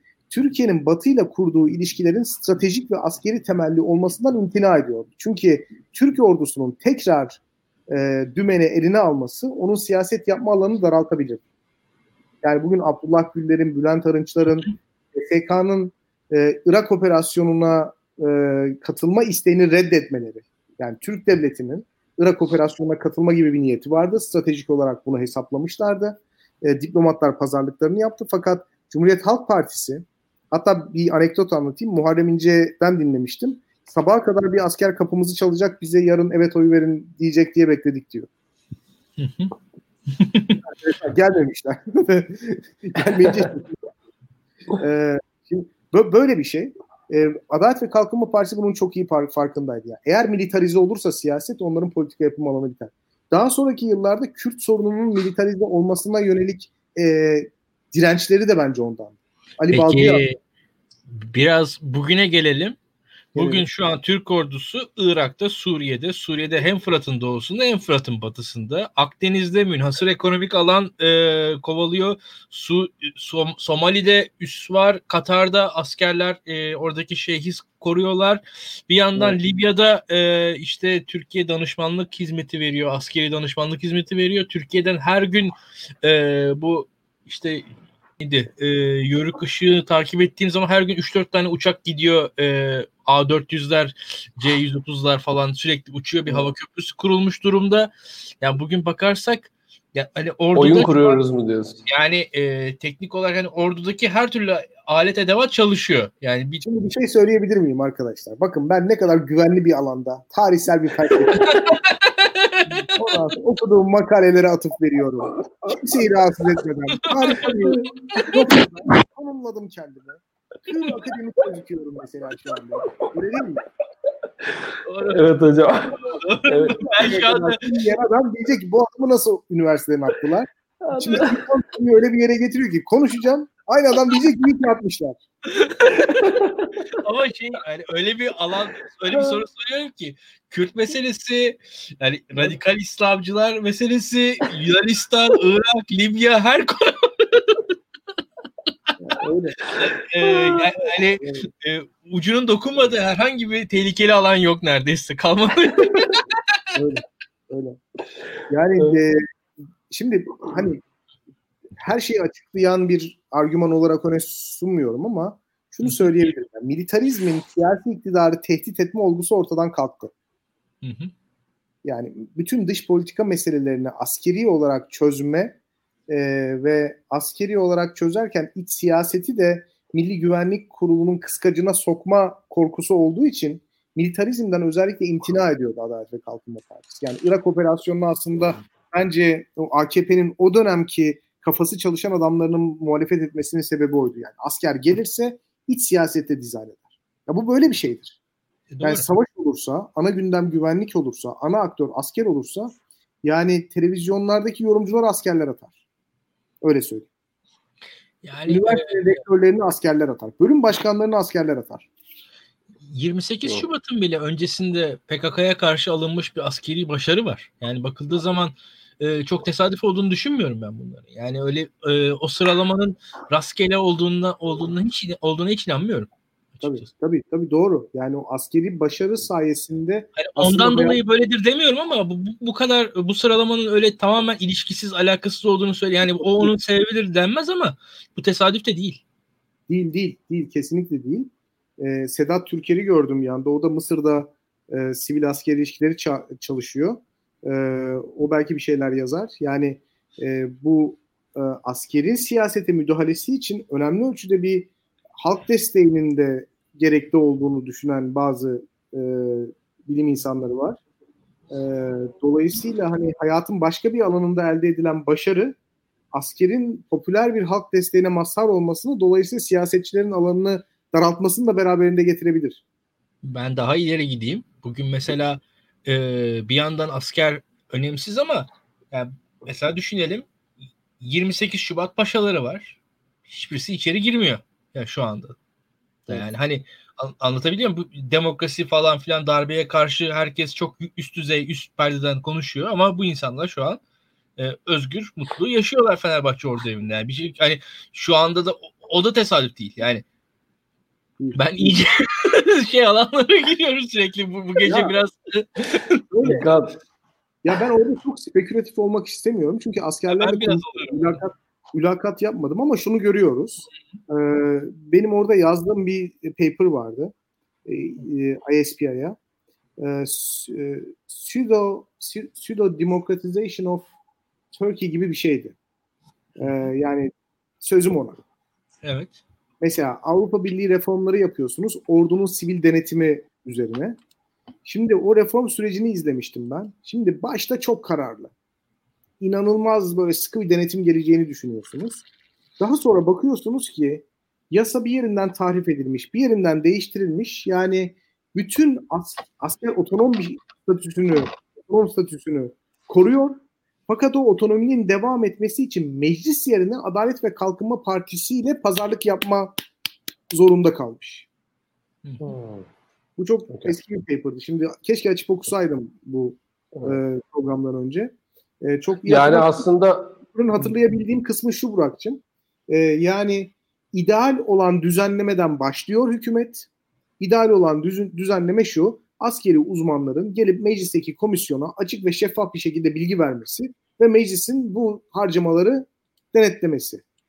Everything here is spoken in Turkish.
Türkiye'nin Batı ile kurduğu ilişkilerin stratejik ve askeri temelli olmasından imtina ediyor. Çünkü Türk ordusunun tekrar e, dümeni eline alması onun siyaset yapma alanını daraltabilir. Yani bugün Abdullah Güller'in, Bülent Arınçlar'ın, PKK'nın e, Irak operasyonuna e, katılma isteğini reddetmeleri. Yani Türk devletinin Irak operasyonuna katılma gibi bir niyeti vardı. Stratejik olarak bunu hesaplamışlardı. E, diplomatlar pazarlıklarını yaptı. Fakat Cumhuriyet Halk Partisi hatta bir anekdot anlatayım. Muharrem İnce'den dinlemiştim. Sabaha kadar bir asker kapımızı çalacak bize yarın evet oyu verin diyecek diye bekledik diyor. Gelmemişler. Gelmeyince ee, şimdi böyle bir şey. Adalet ve Kalkınma Partisi bunun çok iyi farkındaydı. Yani. Eğer militarize olursa siyaset onların politika yapım alanı biter. Daha sonraki yıllarda Kürt sorununun militarize olmasına yönelik e, dirençleri de bence ondan. Ali Peki, biraz bugüne gelelim. Bugün evet. şu an Türk ordusu Irak'ta, Suriye'de, Suriye'de hem Fırat'ın doğusunda hem Fırat'ın batısında, Akdeniz'de münhasır ekonomik alan e, kovalıyor. Su, Som, Somali'de üs var, Katar'da askerler e, oradaki şehis koruyorlar. Bir yandan evet. Libya'da e, işte Türkiye danışmanlık hizmeti veriyor, askeri danışmanlık hizmeti veriyor. Türkiye'den her gün e, bu işte neydi? E, yörük ışığı takip ettiğim zaman her gün 3-4 tane uçak gidiyor. E, A400'ler, C130'lar falan sürekli uçuyor. Bir hava köprüsü kurulmuş durumda. Yani bugün bakarsak ya hani orduda oyun kuruyoruz mu diyorsun? Yani e, teknik olarak hani ordudaki her türlü alet edevat çalışıyor. Yani bir... Şimdi bir şey söyleyebilir miyim arkadaşlar? Bakın ben ne kadar güvenli bir alanda tarihsel bir kaybettim. okuduğum makalelere atıf veriyorum. Kimseyi rahatsız etmeden. Harika bir konumladım kendimi. Tüm akademik gözüküyorum mesela şu anda. Öyle değil mi? Evet hocam. evet. Ben şu anda... adam diyecek ki bu adamı nasıl üniversiteden attılar? Şimdi öyle bir yere getiriyor ki konuşacağım. Aynı adam diyecek ki ilk yapmışlar. Ama şey yani öyle bir alan öyle bir soru soruyorum ki Kürt meselesi yani radikal İslamcılar meselesi Yunanistan, Irak, Libya her konu Öyle. Ee, yani, yani e, ucunun dokunmadığı herhangi bir tehlikeli alan yok neredeyse kalmadı. öyle. Öyle. Yani e, şimdi hani her şeyi açıklayan bir argüman olarak öne sunmuyorum ama şunu söyleyebilirim. Yani militarizmin siyasi iktidarı tehdit etme olgusu ortadan kalktı. Hı hı. Yani bütün dış politika meselelerini askeri olarak çözme e, ve askeri olarak çözerken iç siyaseti de Milli Güvenlik Kurulu'nun kıskacına sokma korkusu olduğu için militarizmden özellikle imtina ediyordu Adalet ve Kalkınma Partisi. Yani Irak operasyonunu aslında bence o AKP'nin o dönemki kafası çalışan adamlarının muhalefet etmesinin sebebi oydu. Yani asker gelirse iç siyasette dizayn eder. Ya bu böyle bir şeydir. E, yani savaş olursa, ana gündem güvenlik olursa, ana aktör asker olursa yani televizyonlardaki yorumcular askerler atar. Öyle söyleyeyim. Yani Üniversite e, rektörlerini askerler atar. Bölüm başkanlarını askerler atar. 28 Şubat'ın bile öncesinde PKK'ya karşı alınmış bir askeri başarı var. Yani bakıldığı zaman e, çok tesadüf olduğunu düşünmüyorum ben bunları. Yani öyle e, o sıralamanın rastgele olduğuna olduğuna hiç olduğuna hiç inanmıyorum. Tabii, tabii tabii doğru. Yani o askeri başarı sayesinde yani ondan dolayı hayat... böyledir demiyorum ama bu, bu, bu kadar bu sıralamanın öyle tamamen ilişkisiz, alakasız olduğunu söyle. Yani o onun sebebidir denmez ama bu tesadüf de değil. Değil değil değil kesinlikle değil. Ee, Sedat Türker'i gördüm yanda. O da Mısır'da e, sivil askeri ilişkileri ça- çalışıyor. E, o belki bir şeyler yazar. Yani e, bu e, askerin siyasete müdahalesi için önemli ölçüde bir halk desteğinin de gerekli olduğunu düşünen bazı e, bilim insanları var. E, dolayısıyla hani hayatın başka bir alanında elde edilen başarı askerin popüler bir halk desteğine mazhar olmasını dolayısıyla siyasetçilerin alanını daraltmasını da beraberinde getirebilir. Ben daha ileri gideyim. Bugün mesela e, bir yandan asker önemsiz ama yani mesela düşünelim 28 Şubat paşaları var. Hiçbirisi içeri girmiyor yani şu anda. Yani hani anlatabiliyor muyum? Bu demokrasi falan filan darbeye karşı herkes çok üst düzey, üst perdeden konuşuyor ama bu insanlar şu an e, özgür, mutlu yaşıyorlar Fenerbahçe orada evinde. Yani bir şey hani şu anda da o, da tesadüf değil. Yani ben iyice şey alanlara giriyoruz sürekli bu, bu gece ya, biraz. ya ben orada çok spekülatif olmak istemiyorum çünkü askerler mülakat, mülakat yapmadım ama şunu görüyoruz. Ee, benim orada yazdığım bir paper vardı. E, e, ISPI'ye. E, pseudo, pseudo democratization of Turkey gibi bir şeydi. E, yani sözüm ona. Evet. Mesela Avrupa Birliği reformları yapıyorsunuz. Ordunun sivil denetimi üzerine. Şimdi o reform sürecini izlemiştim ben. Şimdi başta çok kararlı. İnanılmaz böyle sıkı bir denetim geleceğini düşünüyorsunuz. Daha sonra bakıyorsunuz ki yasa bir yerinden tahrif edilmiş, bir yerinden değiştirilmiş. Yani bütün as asker otonom bir statüsünü, otonom statüsünü koruyor. Fakat o otonominin devam etmesi için meclis yerine Adalet ve Kalkınma Partisi ile pazarlık yapma zorunda kalmış. Hmm. Bu çok okay. eski bir paper'dı. Şimdi keşke açıp okusaydım bu e, programdan önce. E, çok yani aslında hatırlayabildiğim kısmı şu Burak'cığım. E, yani ideal olan düzenlemeden başlıyor hükümet. İdeal olan düzün, düzenleme şu. Askeri uzmanların gelip meclisteki komisyona açık ve şeffaf bir şekilde bilgi vermesi ve meclisin bu harcamaları denetlemesi.